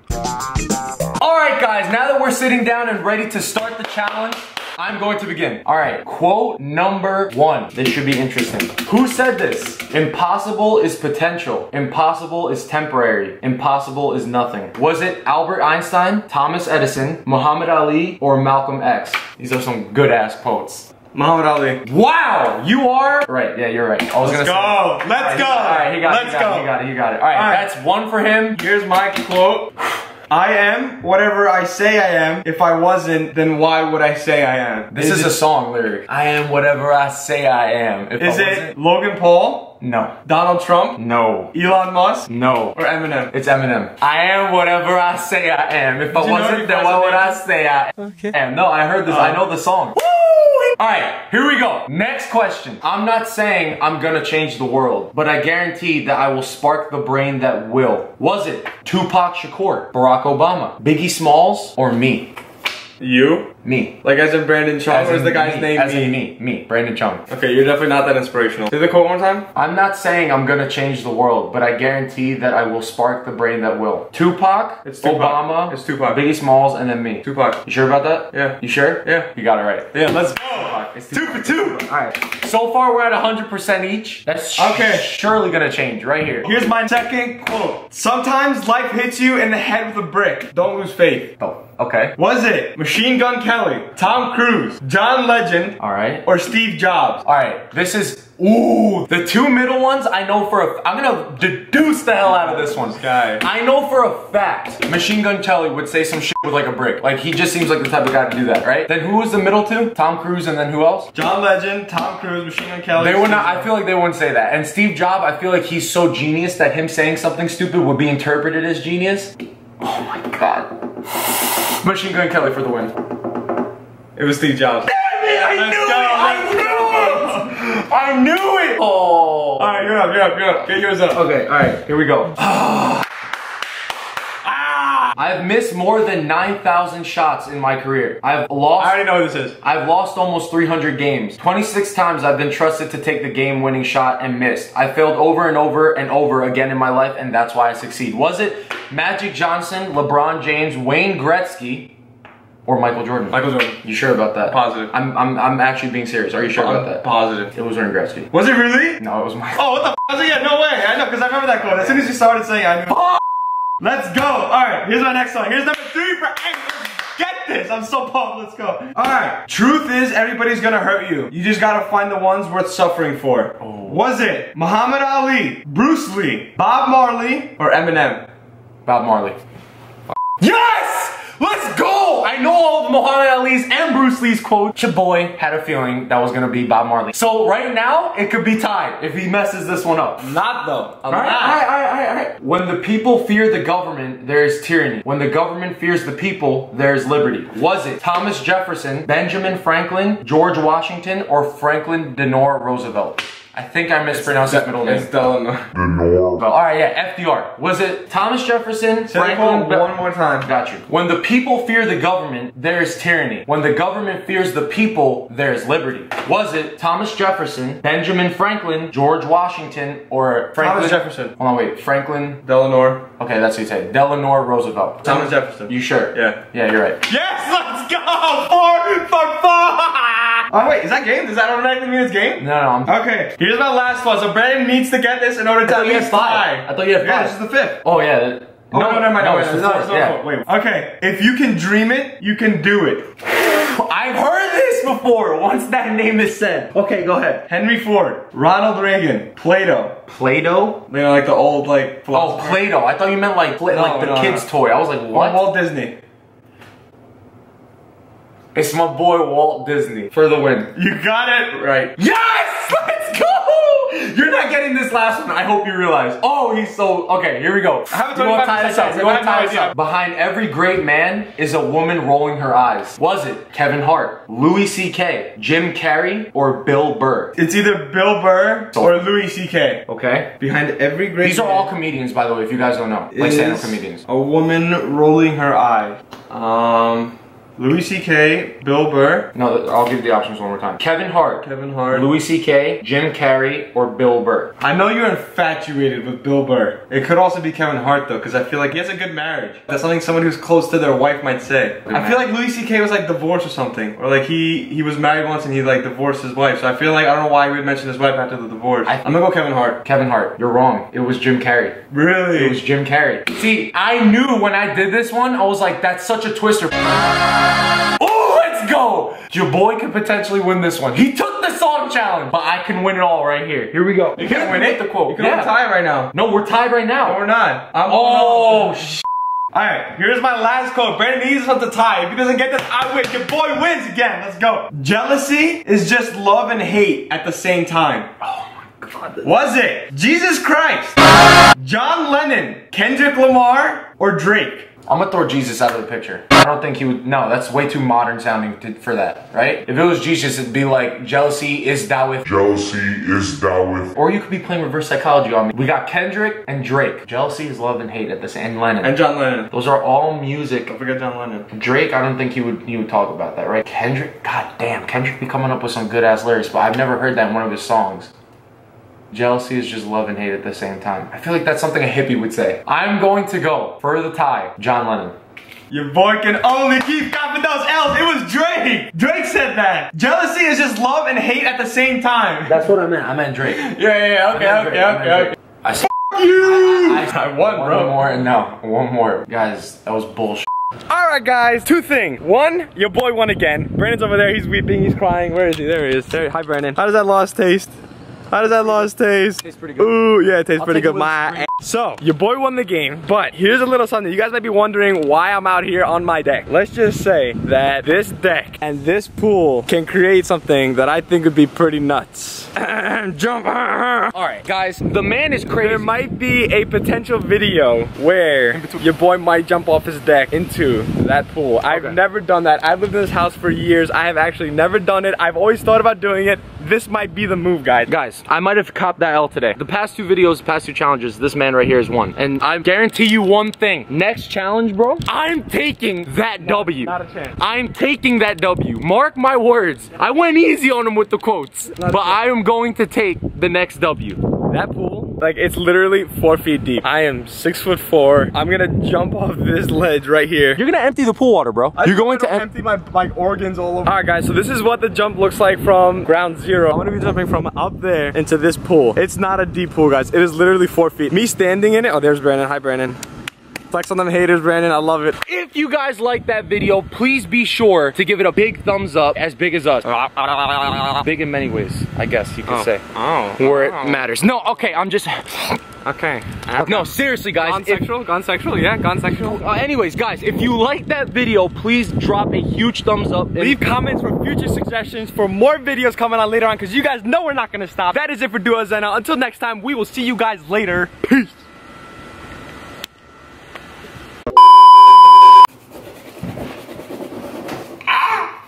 All right, guys, now that we're sitting down and ready to start the challenge, I'm going to begin. All right, quote number one. This should be interesting. Who said this? Impossible is potential. Impossible is temporary. Impossible is nothing. Was it Albert Einstein, Thomas Edison, Muhammad Ali, or Malcolm X? These are some good ass quotes. Muhammad Ali. Wow, you are right. Yeah, you're right. I was Let's gonna go. say. Let's go. All right, he got Let's it. He got go. it. He got it. He got it. All right, All right. that's one for him. Here's my quote. I am whatever I say I am. If I wasn't, then why would I say I am? This is, a it, song lyric. I am whatever I say I am. If Is I it wasn't- Logan Paul, No. Donald Trump, No. Elon Musk, No. or Eminem? It's Eminem. I am whatever I say I am. If I wasn't, then was what would I say I Okay. am? No, I heard this. I uh, know the song. Alright, here we go. Next question. I'm not saying I'm gonna change the world, but I guarantee that I will spark the brain that will. Was it Tupac Shakur, Barack Obama, Biggie Smalls, or me? You? Me. Like as in Brandon Chung, As or is the guy's me. name As me? in me. Me. Brandon Chung. Okay, you're definitely not that inspirational. Say the quote one time. I'm not saying I'm gonna change the world, but I guarantee that I will spark the brain that will. Tupac, It's Tupac. Obama, It's Tupac. Biggie Smalls, and then me. Tupac. You sure about that? Yeah. You sure? Yeah. You got it right. Yeah, let's go. It's Two for two. Alright. So far we're at 100% each. That's Okay. surely gonna change right here. Here's my second quote. Sometimes life hits you in the head with a brick. Don't lose faith. Oh, okay. Was it Machine Gun Kelly, Tom Cruise, John Legend, Alright. or Steve Jobs? Alright, this is ooh, the two middle ones I know for a I'm gonna deduce the hell out of this one. guy. I know for a fact Machine Gun Kelly would say some shit with like a brick. Like he just seems like the type of guy to do that, right? Then who was the middle two? Tom Cruise and then who else? John Legend, Tom Cruise, Machine Gun Kelly. They would not. I feel like they wouldn't say that. And Steve Jobs, I feel like he's so genius that him saying something stupid would be interpreted as genius. Oh my god. Machine Gun Kelly for the win. It was Steve Jobs. I Let's knew go, it! I let's knew it! I knew it! Oh. Alright, you're up, you're up, you're up. Get yours up. Okay, alright, here we go. I've missed more than 9,000 shots in my career. I've lost. I already know this is. I've lost almost 300 games. 26 times I've been trusted to take the game winning shot and missed. I failed over and over and over again in my life, and that's why I succeed. Was it Magic Johnson, LeBron James, Wayne Gretzky, or Michael Jordan? Michael Jordan. You sure about that? Positive. I'm, I'm, I'm actually being serious. Are you sure about I'm that? positive. It was Wayne Gretzky. Was it really? No, it was Michael. Oh, what the f? I was like, yeah, no way. I know, because I remember that quote. As soon as you started saying, I knew. Let's go. All right, here's my next song. Here's number three for Andy. Get this. I'm so pumped. Let's go. All right. Truth is, everybody's gonna hurt you. You just gotta find the ones worth suffering for. Oh. Was it Muhammad Ali, Bruce Lee, Bob Marley, or Eminem? Bob Marley. Yes! Let's go! I know all of Muhammad Ali's and Bruce Lee's quotes. Your boy had a feeling that was gonna be Bob Marley. So right now, it could be tied if he messes this one up. Not though. I'm Alright, alright, alright, alright, alright. When the people fear the government, there is tyranny. When the government fears the people, there is liberty. Was it Thomas Jefferson, Benjamin Franklin, George Washington, or Franklin Delano Roosevelt? I think I mispronounced his middle name. It's Delano. Alright, yeah, FDR. Was it Thomas Jefferson, Say Franklin? one more time. Got you. When the people fear the government, there is tyranny. When the government fears the people, there is liberty. Was it Thomas Jefferson, Benjamin Franklin, George Washington, or Franklin? Thomas Jefferson. Hold on, wait. Franklin. Delano. Okay, that's what you say. Delano Roosevelt. Thomas Jefferson. You sure? Yeah. Yeah, you're right. Yes, let's go! Four for four! Oh wait, is that game? Does that automatically mean it's game? No, no, I'm. Okay, here's my last one. So Brandon needs to get this in order to at least five. I thought you had five. Yeah, this is the fifth. Oh yeah. Oh, no, no, mind. No, No, it's the it's not yeah. fourth. Wait. Okay, if you can dream it, you can do it. I've heard this before. Once that name is said. Okay, go ahead. Henry Ford, Ronald Reagan, Plato. Play-Doh. You know, like the old like. Oh, philosopher. Play-Doh. I thought you meant like No, like the no, kid's no. toy. I was like, Or what? Walt Disney. It's my boy Walt Disney for the win. You got it right. Yes! Let's go! You're not getting this last one. I hope you realize. Oh, he's so okay. Here we go. I have a You 25 tie this up? You wanna I have no tie this idea. up? Behind every great man is a woman rolling her eyes. Was it Kevin Hart, Louis C.K., Jim Carrey, or Bill Burr? It's either Bill Burr or Louis C.K. Okay. Behind every great These are all comedians, by the way, if you guys don't know. Like stand-up comedians. A woman rolling her eye. Um, Louis C.K., Bill Burr, No, I'll give you the options one more time. Kevin Hart, Kevin Hart. Louis C.K., Jim Carrey, or Bill Burr. I know you're infatuated with Bill Burr. It could also be Kevin Hart though, because I feel like he has a good marriage. That's something someone who's close to their wife might say. I feel like Louis C.K. was like divorced or something, or like he he was married once and he like divorced his wife. So I feel like I don't know why he would mention his wife after the divorce. I- I'm gonna go Kevin Hart. Kevin Hart, you're wrong. It was Jim Carrey. Really? It was Jim Carrey. See, I knew when I did this one, I was like, that's such a twister. Oh, let's go! Your boy could potentially win this one. He took the song challenge, but I can win it all right here. Here we go. You can win it. the quote. You can Yeah. only tie right now. No, we're tied right No, now. we're not. I'm Oh, sh- Alright, here's my last quote. Brandon needs us to tie. If he doesn't get this, I win. Your boy wins again. Let's go. Jealousy is just love and hate at the same time. Oh my god. Was it Jesus Christ, John Lennon, Kendrick Lamar, or Drake? I'm gonna throw Jesus out of the picture. I don't think he would. No, that's way too modern sounding to, for that, right? If it was Jesus, it'd be like jealousy is thou with, Jealousy is thou with or you could be playing reverse psychology on me. We got Kendrick and Drake. Jealousy is love and hate at the same. And Lennon. And John Lennon. Those are all music. Don't forget John Lennon. Drake, I don't think he would he would talk about that, right? Kendrick, god damn, Kendrick be coming up with some good ass lyrics, but I've never heard that in one of his songs. Jealousy is just love and hate at the same time. I feel like that's something a hippie would say. I'm going to go for the tie, John Lennon. Your boy can only keep copping those L's. It was Drake. Drake said that. Jealousy is just love and hate at the same time. That's what I meant. I meant Drake. Yeah, yeah, yeah. Okay, okay, Drake. I okay, okay. I said You. I, I won, one bro. more. No, one more, guys. That was bullshit. All right, guys. Two things. One, your boy won again. Brandon's over there. He's weeping. He's crying. Where is he? There he is. There. Hi, Brandon. How does that loss taste? How does that loss taste? Tastes pretty good. Ooh, yeah, it tastes I'll pretty good. My so your boy won the game, but here's a little something. You guys might be wondering why I'm out here on my deck. Let's just say that this deck and this pool can create something that I think would be pretty nuts. Jump. All right, guys. The man is crazy. There might be a potential video where your boy might jump off his deck into that pool. I've never done that. I've lived in this house for years. I have actually never done it. I've always thought about doing it. This might be the move, guys. Guys, I might have copped that L today. The past two videos, past two challenges, this man right here is one. And I guarantee you one thing. Next challenge, bro, I'm taking that W. not a chance. I'm taking that W. Mark my words. I went easy on him with the quotes. Not But I am going to take the next W. That pool, like it's literally four feet deep. I am six foot four. I'm gonna jump off this ledge right here. You're gonna empty the pool water, bro. You're going to empty empty. my like organs all over. All right, guys. So this is what the jump looks like from ground zero. I'm gonna be jumping from up there into this pool. It's not a deep pool, guys. It is literally four feet. Me standing in it. Oh, there's Brandon. Hi, Brandon. Flex on them haters, Brandon. I love it. If you guys like that video, please be sure to give it a big thumbs up, as big as us. Big in many ways, I guess you could say. Oh. Where it matters. No, okay, I'm just. Okay. No, seriously, guys. Gone if- sexual. Gone sexual. Yeah. Gone sexual. Uh, anyways, guys, if you like that video, please drop a huge thumbs up. Leave comments for future suggestions for more videos coming on later on because you guys know we're not going to stop. That is it for Duo Zena. Until next time, we will see you guys later. Peace.